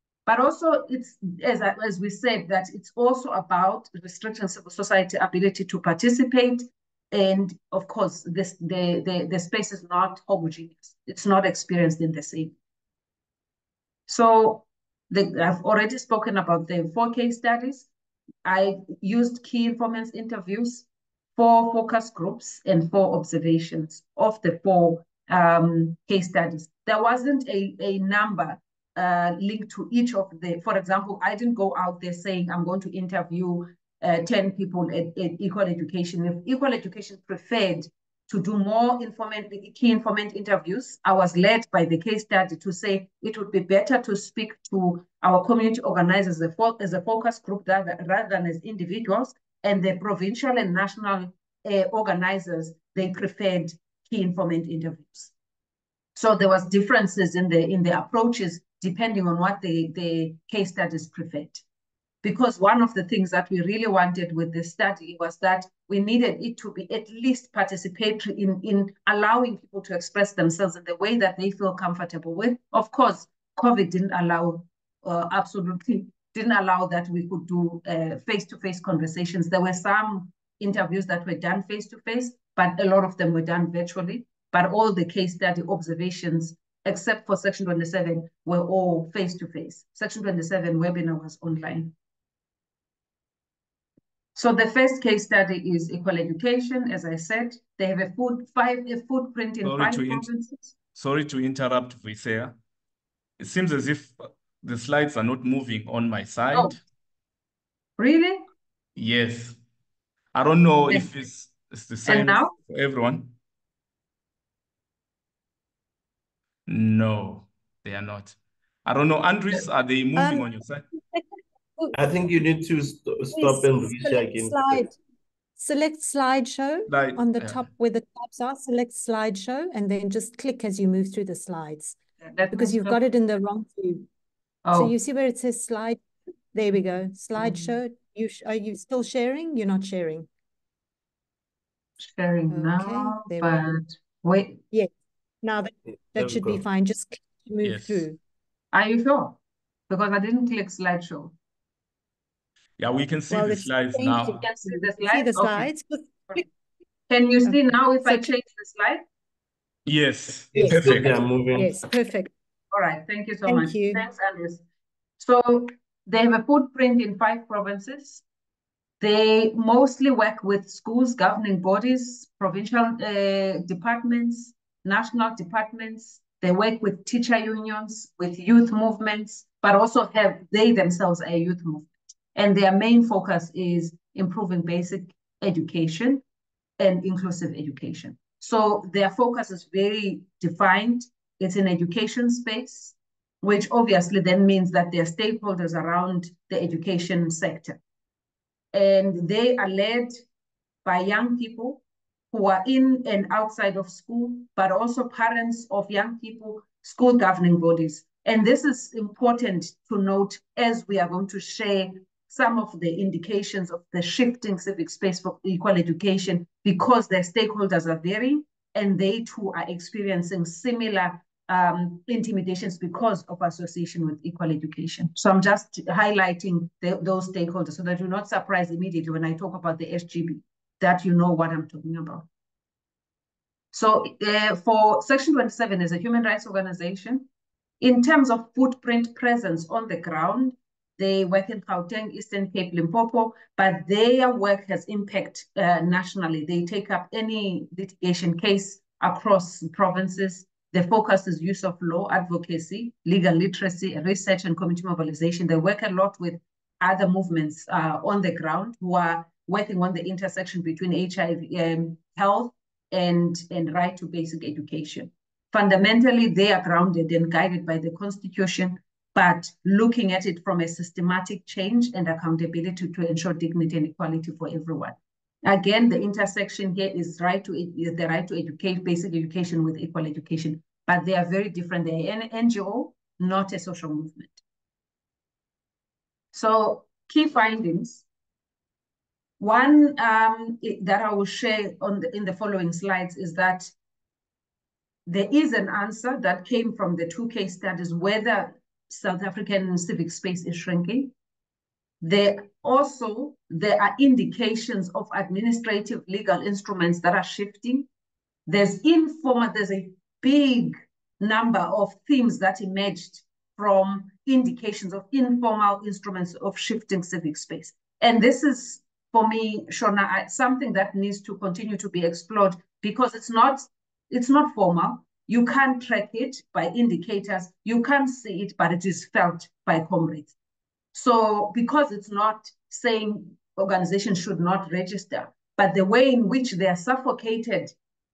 But also, it's as, as we said, that it's also about restricting civil society ability to participate. And of course, this the, the, the space is not homogeneous. It's not experienced in the same. So the, I've already spoken about the four case studies. I used key informants interviews, four focus groups, and four observations of the four um, case studies. There wasn't a, a number uh, linked to each of the, for example, I didn't go out there saying I'm going to interview uh, 10 people at, at, Equal Education. If Equal Education preferred to do more informant, key informant interviews, I was led by the case study to say it would be better to speak to our community organizers as a, as a focus group rather, rather than as individuals. And the provincial and national uh, organizers, they preferred key informant interviews. So there was differences in the in the approaches depending on what the, the case studies preferred. Because one of the things that we really wanted with the study was that we needed it to be at least participatory in, in allowing people to express themselves in the way that they feel comfortable with. Of course, COVID didn't allow, uh, absolutely didn't allow that we could do uh, face-to-face -face conversations. There were some interviews that were done face-to-face, -face, but a lot of them were done virtually. But all the case study observations except for Section 27, were all face-to-face. -face. Section 27 webinar was online. So the first case study is equal education. As I said, they have a food five a footprint in sorry five to provinces. Sorry to interrupt, Vuyiseka. It seems as if the slides are not moving on my side. Oh. Really? Yes. I don't know yes. if it's, it's the same for everyone. No, they are not. I don't know. Andres, are they moving um, on your side? I think you need to st stop and reshare again. Slide. Select slideshow slide, on the yeah. top where the tabs are. Select slideshow and then just click as you move through the slides because you've got it in the wrong view. Oh. So you see where it says slide? There we go. Slideshow. Mm -hmm. You are you still sharing? You're not sharing. Sharing okay, now, but wait. Yeah. Now that, that should be fine. Just move yes. through. Are you sure? Because I didn't click slideshow. Yeah, we can see well, the slides now. You can see the slides. See the slides. Okay. Can you see now if so I change the slide? Yes. yes. Perfect. Yeah, moving. Yes, perfect. All right. Thank you so Thank much. You. Thanks, Alice. So they have a footprint in five provinces. They mostly work with schools, governing bodies, provincial uh, departments, national departments. They work with teacher unions, with youth movements, but also have they themselves a youth movement. And their main focus is improving basic education and inclusive education. So their focus is very defined. It's in education space, which obviously then means that there are stakeholders around the education sector. And they are led by young people who are in and outside of school, but also parents of young people, school governing bodies. And this is important to note as we are going to share some of the indications of the shifting civic space for equal education because their stakeholders are varying and they too are experiencing similar um, intimidations because of association with equal education. So I'm just highlighting the, those stakeholders so that you're not surprised immediately when I talk about the SGB that you know what I'm talking about. So uh, for Section 27 as a human rights organization, in terms of footprint presence on the ground, they work in Gauteng, Eastern Cape, Limpopo, but their work has impact uh, nationally. They take up any litigation case across provinces. The focus is use of law advocacy, legal literacy, research, and community mobilization. They work a lot with other movements uh, on the ground who are working on the intersection between HIV um, health and, and right to basic education. Fundamentally, they are grounded and guided by the Constitution, but looking at it from a systematic change and accountability to ensure dignity and equality for everyone. Again, the intersection here is right to is the right to educate, basic education with equal education, but they are very different. They are an NGO, not a social movement. So key findings one um, that I will share on the, in the following slides is that there is an answer that came from the two case studies, whether South African civic space is shrinking. There also, there are indications of administrative legal instruments that are shifting. There's informal, there's a big number of themes that emerged from indications of informal instruments of shifting civic space. And this is, for me, Shona, something that needs to continue to be explored because it's not, it's not formal. You can't track it by indicators. You can't see it, but it is felt by comrades. So because it's not saying organizations should not register, but the way in which they are suffocated